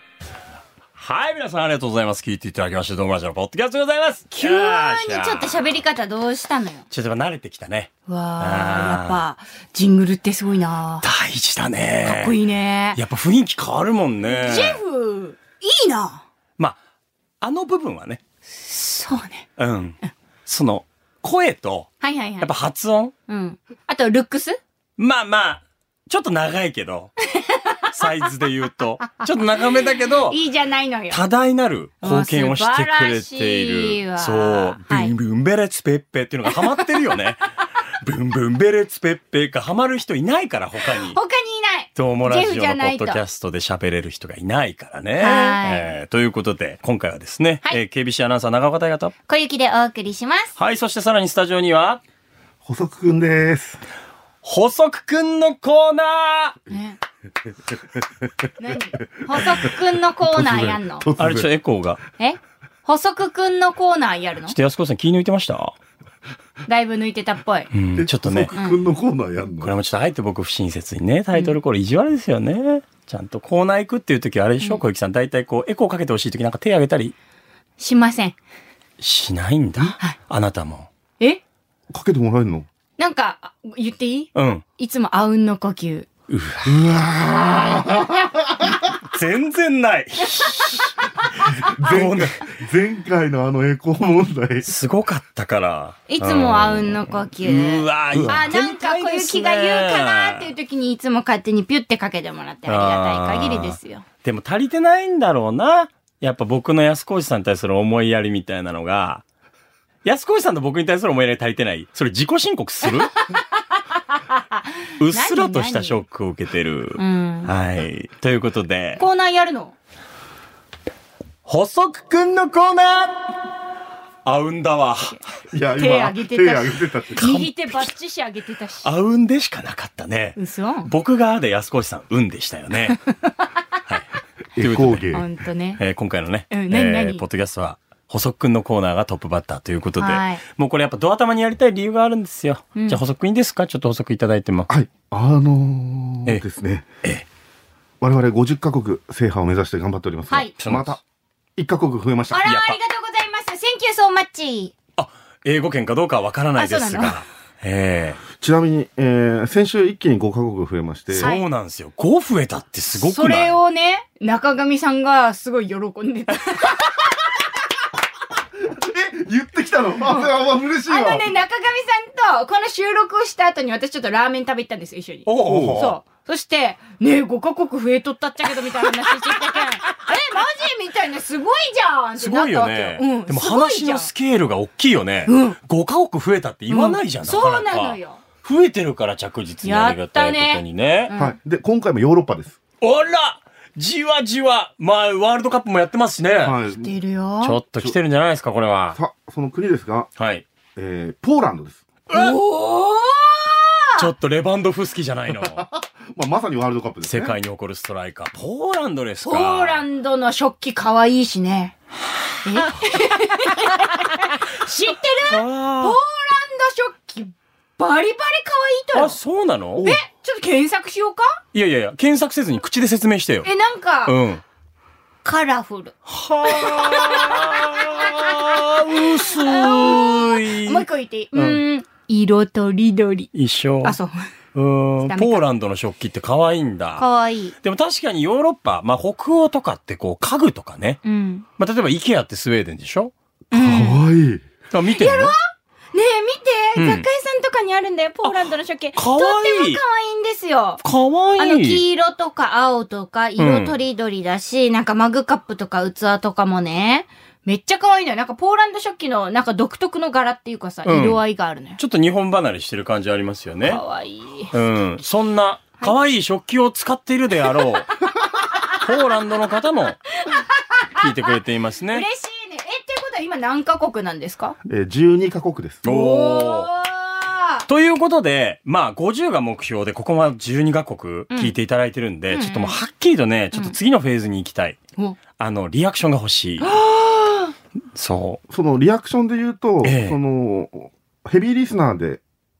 はい、皆さんありがとうございます。聞いていただきまして、どうもラジオのポッドキャストでございます。急にちょっとゃ喋り方どうしたのよ。ちょっとやっぱ慣れてきたね。わあーあ、やっぱ、ジングルってすごいな。大事だね。かっこいいね。やっぱ雰囲気変わるもんね。ジェフ、いいな。まあ、あの部分はね、そうね。うん。その、声と、はいはいはい。やっぱ発音うん。あと、ルックスまあまあ、ちょっと長いけど、サイズで言うと。ちょっと長めだけど、いいじゃないのよ。多大なる貢献をしてくれていある。ー素そ晴らうしいわ。ブはいンブンベレツペッペっていうのがハマってるよ ね。ブンブンベレツペッペがハマる人いないから、他に。他にいない。どうもラジオジェのフじポゃなッいドとキャストで喋れる人がいないからね。はいえーということで、今回はですね、はいえー KBC アナウンサー長岡大方。小雪でお送りします。はい、そしてさらにスタジオには、補足くんです。補足くんのコーナーね 何補足くんのコーナーやんの突然あれ、ちょっとエコーが。え補足くんのコーナーやるのちょっと安子さん気抜いてましただいぶ抜いてたっぽい。うん、ちょっとね。補足くんのコーナーやんの。これもちょっとあえて僕不親切にね、タイトルこれ意地悪ですよね。ちゃんとコーナー行くっていう時あれでしょ、小雪さん。大体こう、エコーかけてほしい時なんか手挙げたりしません。しないんだ。あなたも。えかけてもらえるの。なんか、あ言っていいうん。いつもあうんの呼吸。全然 ない。前回、前回のあのエコー問題。すごかったから。いつもあうんの呼吸。うわーあ、なんか小雪が言うかなっていう時にいつも勝手にピュってかけてもらってありがたい限りですよ。でも足りてないんだろうな。やっぱ僕の安子さんに対する思いやりみたいなのが、安子さんと僕に対する思いやり足りてない。それ自己申告するうっすらとしたショックを受けてる。うん。はい。ということで、コーナーやるの補足くんのコーナーあうんだわ。いや、手今、挙げてたし手挙げてたって。右手バッチシ上げてたし。あうんでしかなかったね。嘘僕があで安子さん、うんでしたよね。はい。といエうことコでーゲほー。んとね。えー今回のね、うん何何えーポッドキャストは、細くんのコーナーがトップバッターということではい、もうこれやっぱドア玉にやりたい理由があるんですよ。うんじゃあ補足いいですかちょっと補足いただいても。はい。あのええー、ですねえ。我々50カ国制覇を目指して頑張っておりますが。はいまた、1カ国増えましあた。ら、やっぱありがとうございます。Thank you so much. あ、英語圏かどうかはわからないであすそうなが。えちなみに、えー先週一気に5カ国増えましてえ、はいそうなんですよ。5増えたってすごくないそれをね、中上さんがすごい喜んでた。え言ってきたのあ、嬉しいあのわ。ね、中上さんとこの収録をした後に私ちょっとラーメン食べ行ったんですよ、一緒に。おうおうそう。そして、ねえ、5カ国増えとったっちゃけど、みたいな話して たけん。え、マジみたいな、すごいじゃんってすなごっいたよわけよ。ね。うん。でもすごい話じゃんのスケールが大きいよね。うん5家億増えたって言わないじゃん、うんなかなかそうなのよ。増えてるから着実にありがたいことにね。ねはい。で、今回もヨーロッパです。あらじわじわまあ、ワールドカップもやってますしね。はい。知ってるちょよ。っと来てるんじゃないですか、これは。さ、その国ですが、はい。えー、ポーランドです。おーちょっとレバンドフスキじゃ ないの。まあ、まさにワールドカップです世ね。界に起こるストライカー。ポーランドですか。ポーランドの食器かわいいしね。え 知ってるポーランあド食器、バリバリ可愛いとーよあ、。そうなのえ、ちょっと検索しようかいやいやいや、検索せずに口で説明してよ。え、なんか、うん。カラフル。はあ、薄い。もう一個言っていい、ううんーん、色とりどり。一緒。あ、そう。うーんダメかポーランドの食器って可愛いんかだ。わいい。でも確かにヨーロッパ、まあ北欧とかってこう家具とかね。うん。まあ例えば IKEA ってスウェーデンでしょかわいい。あ見てるのねえ、見て、うん雑貨屋さんとかにあるんだよ、ポーランドの食器。とってかもわ可いい愛いんですよ。可あ愛の、い黄色とか青とか、うん色とりどりだし、なんかマグカップとか器とかもね、めっちゃ可愛いのよ。なんかポーランド食器の、なんか独特の柄っていうかさ、うん色合いがあるのよ。ちょっと日本離れしてる感じありますよね。可愛いい。うん。そんな、可愛い食器を使っているであ ろう。ポーランドの方も、聞いてくれています嬉ね。しいね。え、っていうことは今何カ国なんですかえー、12カ国です。おー。ーということで、まあ、50が目標で、ここまで12カ国聞いていただいてるんで、うんちょっともうはっきりとね、ちょっと次のフェーズに行きたい。おあの、リアクションが欲しい。そそのリアクションで言うと、ええそのヘビーリスナーで